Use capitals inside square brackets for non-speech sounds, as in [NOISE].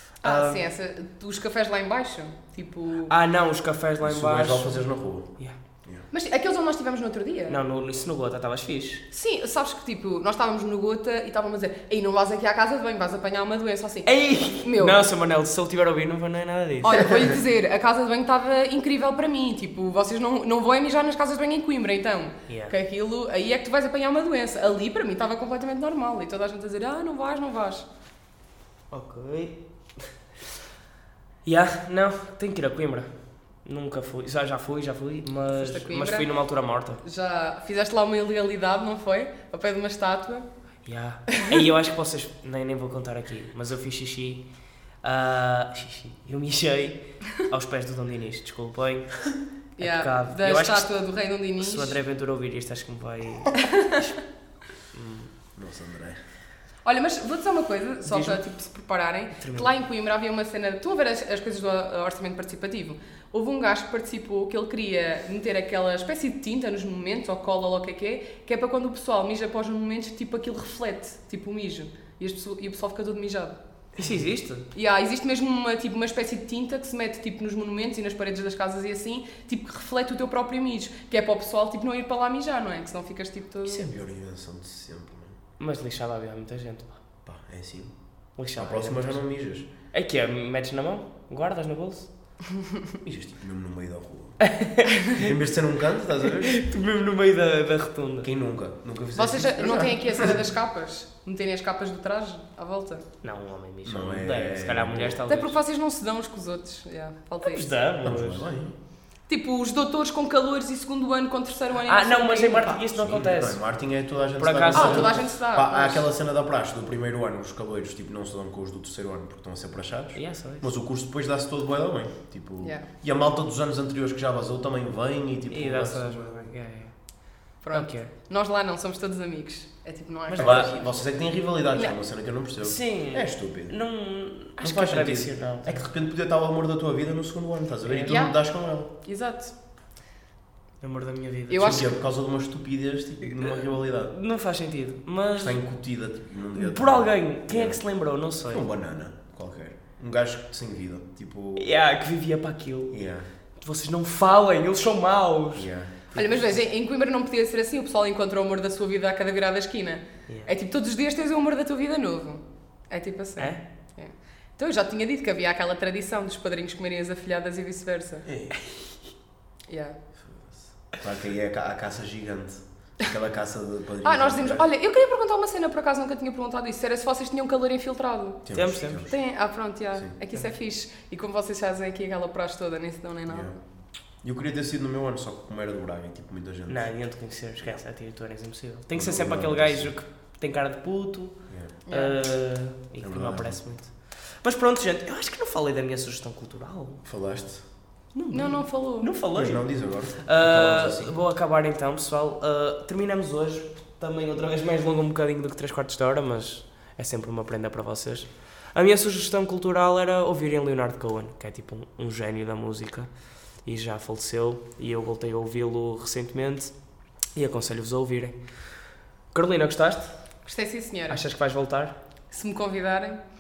Ah, Ah. sim, essa, os cafés lá embaixo, tipo... Ah, não, os cafés lá Se o gajo lá o embaixo. fazeres na rua. Yeah. Mas tipo, aqueles onde nós estivemos no outro dia? Não, no, isso no Gota estavas fixe. Sim, sabes que tipo, nós estávamos no Gota e estávamos a dizer Ei, não vás aqui à casa de banho, vais apanhar uma doença assim É. Ei! Meu. Não, seu Manel, se ele tiver a ouvir, não vai- não é nada disso. Olha, vou-lhe dizer, a casa de banho estava incrível para mim Tipo, vocês não, não vão é mijar nas casas de banho em Coimbra, então Yeah. Que aquilo, aí é que tu vais apanhar uma doença Ali para mim estava completamente normal E toda a gente a dizer, ah, não vais, não vais Ok. Yeah, não, tenho que ir a Coimbra. Nunca fui, já, já fui, já fui, mas, Foste a Coimbra? mas fui numa altura morta. Já fizeste lá uma ilegalidade, não foi? Ao pé de uma estátua Yeah. Aí eu acho que vocês, nem, nem vou contar aqui, mas eu fiz xixi. ah, xixi. Eu mijei aos pés do Dom Dinis, desculpem. É Yeah, pecado. Da eu acho estátua do rei Dom que Dinis se o André Ventura ouvir isto, acho que me vai. Nossa, André. Olha, mas vou dizer uma coisa, só Diz-me. para tipo, se prepararem, Tremendo. que lá em Coimbra havia uma cena. Estão a ver as, as coisas do ah, orçamento participativo? Houve um gajo que participou que ele queria meter aquela espécie de tinta nos monumentos, ou cola, ou lá o que é que é, que é para quando o pessoal mija após os monumentos, tipo aquilo reflete, tipo o mijo. E, as pessoas- e o pessoal fica todo mijado. Isso existe? E há, existe mesmo uma, tipo, uma espécie de tinta que se mete tipo, nos monumentos e nas paredes das casas e assim, tipo, que reflete o teu próprio mijo. Que é para o pessoal tipo, não ir para lá mijar, não é? Que senão ficas tipo todo. Isso é a pior invenção de sempre, mano. Mas lixava havia muita gente, pá. Pá, é assim. À Lixava. próxima já não mijas. É que é, metes na mão, guardas no bolso. Mijas tipo mesmo no meio [LAUGHS] da rua. em vez de ser num canto, estás a ver? Tu mesmo no meio da, da rotunda. Quem nunca? Nunca fizeste Vocês já- isso? Eu não já. têm aqui a cena das capas? Meterem as capas do traje à volta? Não, um homem mija. Não Não é- é. Se calhar mulheres Até talvez. porque vocês não se dão uns com os outros. Yeah, falta Nos isso. Vamos damos. lá bem. Tipo, os doutores com calores e segundo ano contra terceiro ano. e Ah, sei não, o mas quê. em Martin isso não Sim, acontece. bem, Martin é toda a gente Por se dá acaso- com Ah, os toda a outros. gente se dá. Pá, há mas- aquela cena da praxe do primeiro ano, os caloiros tipo, não se dão com os do terceiro ano porque estão a ser praxados. Yeah, é só isso. Mas o curso depois dá-se todo bué da bem. Tipo, Yeah. E a malta dos anos anteriores que já vazou também vem e tipo. E dá-se dá-se- as mãos. É, é. Pronto. Ok. Nós lá não, somos todos amigos. É tipo, não há. Mas Vá, aquela- Vocês é que têm rivalidades, é Não. uma cena que eu não percebo. Sim. É estúpido. Não. Acho que é faz sentido. tradicional. É que de repente podia estar o amor da tua vida no segundo ano, estás a ver? E tu Yeah. não te das com ela. Exato. Amor da minha vida. Eu Sim, acho que é por causa de uma estupidez, tipo, numa rivalidade. Não faz sentido. Mas. Está incutida, tipo, num dia. Por alguém. Quem é que se lembrou? Não sei. Foi um banana qualquer. Um gajo que- sem vida. Tipo. Yeah, que vivia para aquilo. Yeah. Vocês não falem, eles são maus. Yeah. Olha, mas veja, em Coimbra não podia ser assim. O pessoal encontra o amor da sua vida a cada virada da esquina. Yeah. É tipo, todos os dias tens o amor da tua vida novo. É tipo assim. É? É. Então eu já tinha dito que havia aquela tradição dos padrinhos comerem as afilhadas e vice-versa. É. Yeah. Claro que aí é a, ca- a caça gigante. Aquela caça de padrinhos. Ah, nós dizemos. Olha, eu queria perguntar uma cena, por acaso nunca tinha perguntado isso. Era se vocês tinham calor infiltrado. Temos, temos. Tem, ah, pronto, já. Sim. É que isso é fixe. E como vocês fazem aqui aquela praxe toda, nem se dão nem nada. Yeah. Eu queria ter sido no meu ano, só que como era do Braga, tipo, muita gente. Não, ninguém te conhecer, esquece, a ti tu eras impossível. Tem que ser Não, sempre não, aquele não. gajo que tem cara de puto Yeah. Yeah. ah, e É que não verdade. aparece muito. Mas pronto, gente, eu acho que não falei da minha sugestão cultural. Falaste? Não, não falou. Não falei. Mas não diz agora. Ah, Falamos assim. vou acabar então, pessoal. Ah, terminamos hoje. Também outra vez mais longo um bocadinho do que 3 quartos de hora, mas é sempre uma prenda para vocês. A minha sugestão cultural era ouvirem Leonard Cohen, que é tipo um, um gênio da música e já faleceu. E eu voltei a ouvi-lo recentemente e aconselho-vos a ouvirem. Carolina, gostaste? Gostei sim, senhora. Achas que vais voltar? Se me convidarem,